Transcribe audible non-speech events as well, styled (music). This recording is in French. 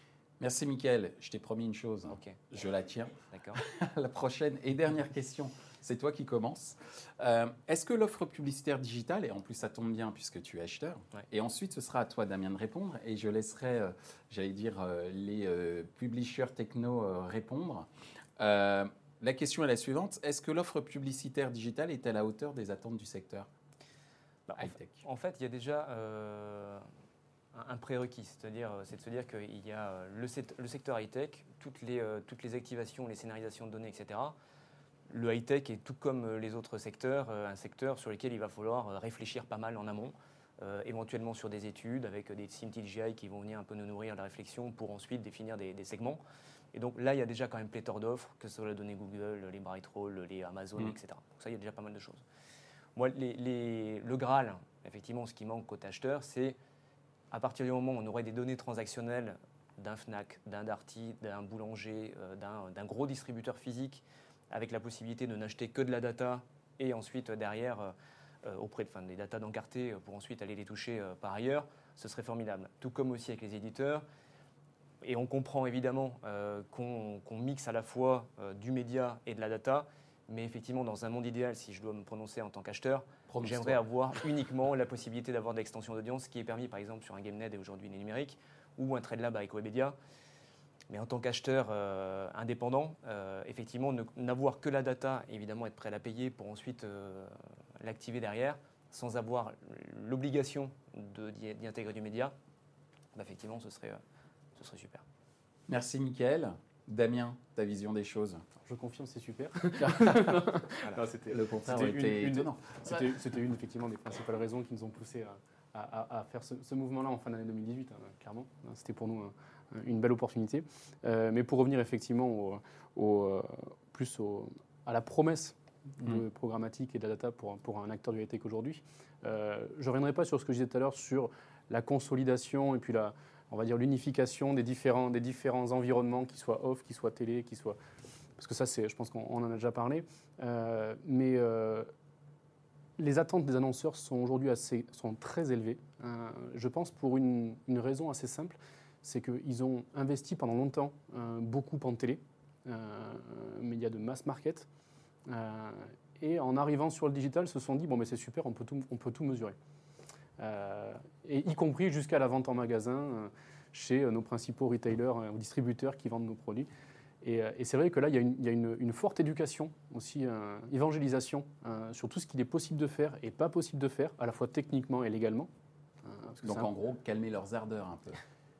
Merci Mickaël. Je t'ai promis une chose. Je la tiens. D'accord. (laughs) la prochaine et dernière question, c'est toi qui commences. Euh, est-ce que l'offre publicitaire digitale, et en plus ça tombe bien puisque tu es acheteur, et ensuite ce sera à toi Damien de répondre, et je laisserai, euh, j'allais dire, euh, les publishers techno répondre. la question est la suivante. Est-ce que l'offre publicitaire digitale est à la hauteur des attentes du secteur? Bah, high-tech en, fait, il y a déjà un prérequis, c'est-à-dire c'est de se dire qu'il y a le, secteur high-tech, toutes les, toutes les activations, les scénarisations de données, etc. Le high-tech est tout comme les autres secteurs, un secteur sur lequel il va falloir réfléchir pas mal en amont, éventuellement sur des études avec des teams TGI qui vont venir un peu nous nourrir la réflexion pour ensuite définir des, segments. Et donc là, il y a déjà quand même pléthore d'offres, que ce soit les données Google, les Brightroll, les Amazon, mmh. etc. Donc ça, il y a déjà pas mal de choses. Moi, le Graal, effectivement, ce qui manque côté acheteur, c'est à partir du moment où on aurait des données transactionnelles d'un FNAC, d'un Darty, d'un boulanger, euh, d'un gros distributeur physique, avec la possibilité de n'acheter que de la data et ensuite derrière, euh, auprès de, des data d'encarté pour ensuite aller les toucher euh, par ailleurs, ce serait formidable. Tout comme aussi avec les éditeurs. Et on comprend évidemment qu'on mixe à la fois du média et de la data, mais effectivement, dans un monde idéal, si je dois me prononcer en tant qu'acheteur, j'aimerais avoir (laughs) uniquement la possibilité d'avoir de l'extension d'audience, qui est permis par exemple sur un GameNet et aujourd'hui les numériques, ou un TradeLab avec Webedia. Mais en tant qu'acheteur euh, indépendant, euh, effectivement, n'avoir que la data, évidemment être prêt à la payer pour ensuite euh, l'activer derrière, sans avoir l'obligation d'y intégrer du média, bah, effectivement, ce serait, ce serait super. Merci Mickaël. Damien, ta vision des choses Je confirme, c'est super. (laughs) le contraire était une, étonnant. C'était une, effectivement, des principales raisons qui nous ont poussé à, faire ce, mouvement-là en fin d'année 2018, hein, clairement. C'était pour nous une belle opportunité. Euh, mais pour revenir effectivement au, euh, plus à la promesse de mm. programmatique et de la data pour, pour un acteur du high-tech aujourd'hui, euh, je ne reviendrai pas sur ce que je disais tout à l'heure sur la consolidation et puis la, on va dire l'unification des différents, environnements, qu'ils soient off, qu'ils soient télé, qu'ils soient... Parce que ça, c'est, je pense qu'on en a déjà parlé. Euh, mais euh, les attentes des annonceurs sont aujourd'hui assez, sont très élevées. Euh, je pense pour une, une, raison assez simple, c'est qu'ils ont investi pendant longtemps beaucoup en télé, médias de mass market. et en arrivant sur le digital, se sont dit, bon, mais c'est super, on peut tout, on peut tout mesurer. Euh, et y compris jusqu'à la vente en magasin euh, chez euh, nos principaux retailers ou distributeurs qui vendent nos produits. Et, c'est vrai que là, il y a une, forte éducation, aussi évangélisation sur tout ce qu'il est possible de faire et pas possible de faire, à la fois techniquement et légalement. Donc en gros, calmer leurs ardeurs un peu.